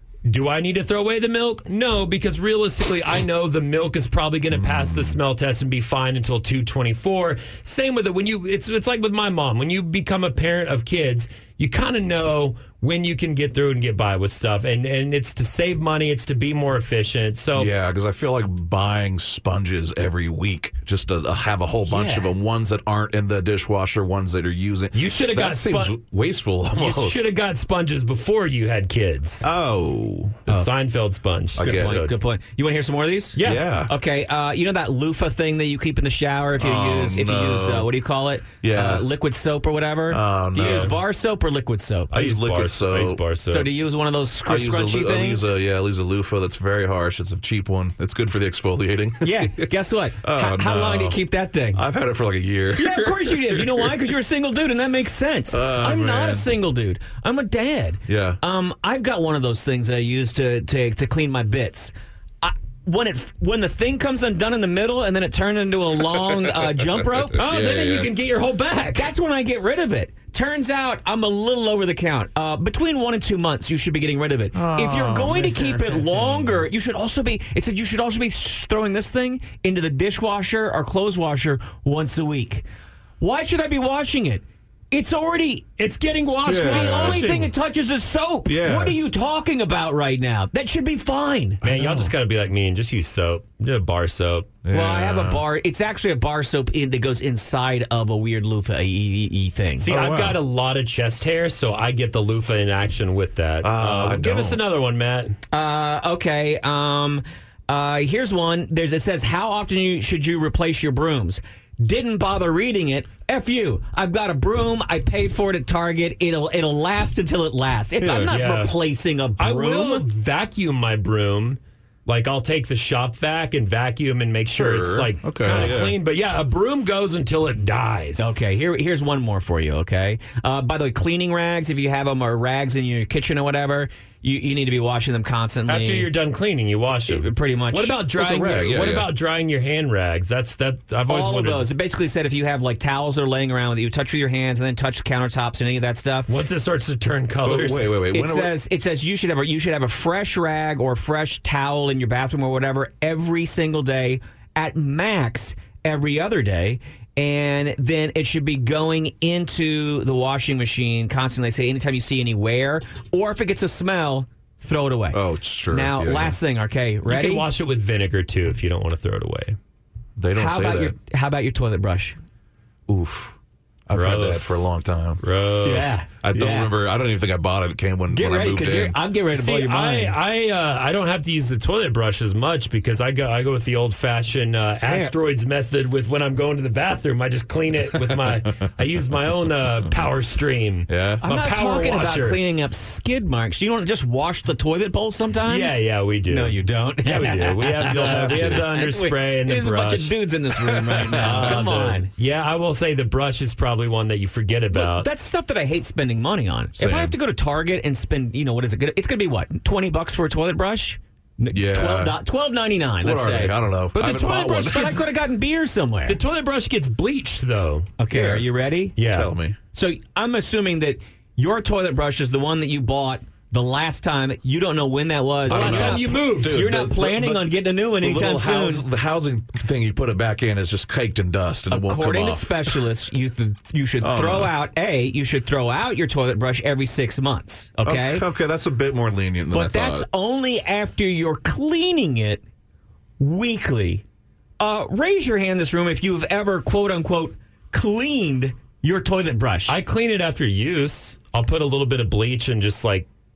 Do I need to throw away the milk? No, because realistically, I know the milk is probably going to pass the smell test and be fine until 224. Same with it when you it's it's like with my mom. When you become a parent of kids, you kind of know when you can get through and get by with stuff, and and it's to save money, it's to be more efficient. So Yeah, because I feel like buying sponges every week just to uh, have a whole bunch Yeah. of them. Ones that aren't in the dishwasher, ones that are using. You shoulda That got seems spon- wasteful. You Almost. should have got sponges before you had kids. Oh, The Seinfeld sponge. Good Good So- point, good point. You want to hear some more of these? Yeah. yeah. Okay, uh, you know that loofah thing that you keep in the shower if you Oh, use if you no. use uh, what do you call it? Yeah. uh, liquid soap or whatever. Oh, Do you no. use bar soap or liquid soap? I use use bar, liquid I use soap. bar soap. so do you use one of those scr- I use, a, scrunchy loo- I things? use a yeah, I use a loofah that's very harsh. It's a cheap one. It's good for the exfoliating. yeah. Guess what? Oh, how, how long do you no. keep that thing? I've had it for like a year. yeah, of course you did. You know why? Because you're a single dude, and that makes sense. I'm not a Ah, man. single dude. I'm a dad. Yeah. Um, I've got one of those things that I use to to, to clean my bits. I, when it when the thing comes undone in the middle, and then it turned into a long uh, jump rope. oh, Yeah, then yeah. you can get your whole back. That's when I get rid of it. Turns out I'm a little over the count. Uh, between one and two months, you should be getting rid of it. if Oh, you're going to keep it longer, you should also be. It said you should also be sh- throwing this thing into the dishwasher or clothes washer once a week. Why should I be washing it? It's already it's getting washed. Yeah. The only thing it touches is soap. Yeah. What are you talking about right now? That should be fine. Man, y'all just got to be like me and just use soap. Just bar soap. Well, I have a bar. It's actually a bar soap in, that goes inside of a weird loofah e thing. See, Oh, I've wow. got a lot of chest hair, so I get the loofah in action with that. Ah, Uh, I give us don't. another one, Matt. Uh, okay. Um, uh, here's one. There's it says how often you should you replace your brooms. Didn't bother reading it. F you. I've got a broom. I paid for it at Target. It'll it'll last until it lasts. If I'm not Yeah. replacing a broom. I will vacuum my broom. Like I'll take the shop vac and vacuum and make sure, it's Sure. like Okay, kind of yeah. clean. But yeah, a broom goes until it dies. Okay, here here's one more for you. Okay, uh, by the way, cleaning rags if you have them or rags in your kitchen or whatever, you, you need to be washing them constantly. After you're done cleaning, you wash it. Pretty much. What about drying? rag, your, yeah, what yeah. about drying your hand rags? That's that. I've always all of wondered. those. It basically said if you have like towels that are laying around that you touch with your hands and then touch countertops and any of that stuff. Once it starts to turn Wait, colors, wait, wait. It when are we- says it says you should have a you should have a fresh rag or fresh towel in your bathroom or whatever every single day at max every other day and then it should be going into the washing machine constantly. They say anytime you see any wear or if it gets a smell, throw it away. Oh, sure. Now, Yeah, yeah. last thing, okay, you ready? can wash it with vinegar too if you don't want to throw it away. they don't how say about that. your how about your toilet brush? Oof. I've had that Gross. for a long time. Gross. I don't Yeah. remember. I don't even think I bought it. It came when, Get when I ready moved because in. I'm getting ready to blow See, your mind. I I uh, I don't have to use the toilet brush as much because I go I go with the old fashioned uh, asteroids method with when I'm going to the bathroom I just clean it with my I use my own uh, power stream Yeah. I'm my not power talking washer about cleaning up skid marks. You don't just wash the toilet bowl sometimes. yeah yeah we do No, you don't. yeah we do we have the we have the Wait, underspray and the There's brush a bunch of dudes in this room right now. Oh, Uh, Come the- on. yeah I will say the brush is probably one that you forget about That's stuff that I hate spending money on. If Oh. Same. I have to go to Target and spend, you know, what is it? gonna- It's going to be what? 20 bucks for a toilet brush? N- Yeah. 12 $12.99, What let's are say. they? I don't know. But I the haven't toilet bought brush, one. but I could have gotten beer somewhere. the toilet brush gets bleached though okay, Yeah. are you ready? yeah Tell me. So I'm assuming that your toilet brush is the one that you bought the last time. You don't know when that was. I And don't you're know. not- you moved. Dude, You're the- not the- planning the- on getting a new one The anytime little soon. house, the housing thing you put it back in is just caked in dust and it won't According come to off. specialists, you th- you should Oh, throw no. out a you should throw out your toilet brush every six months. Okay, okay, okay, that's a bit more lenient than I but that's thought. only after you're cleaning it weekly. Uh, raise your hand in this room if you've ever quote unquote cleaned your toilet brush. I clean it after use. I'll put a little bit of bleach and just like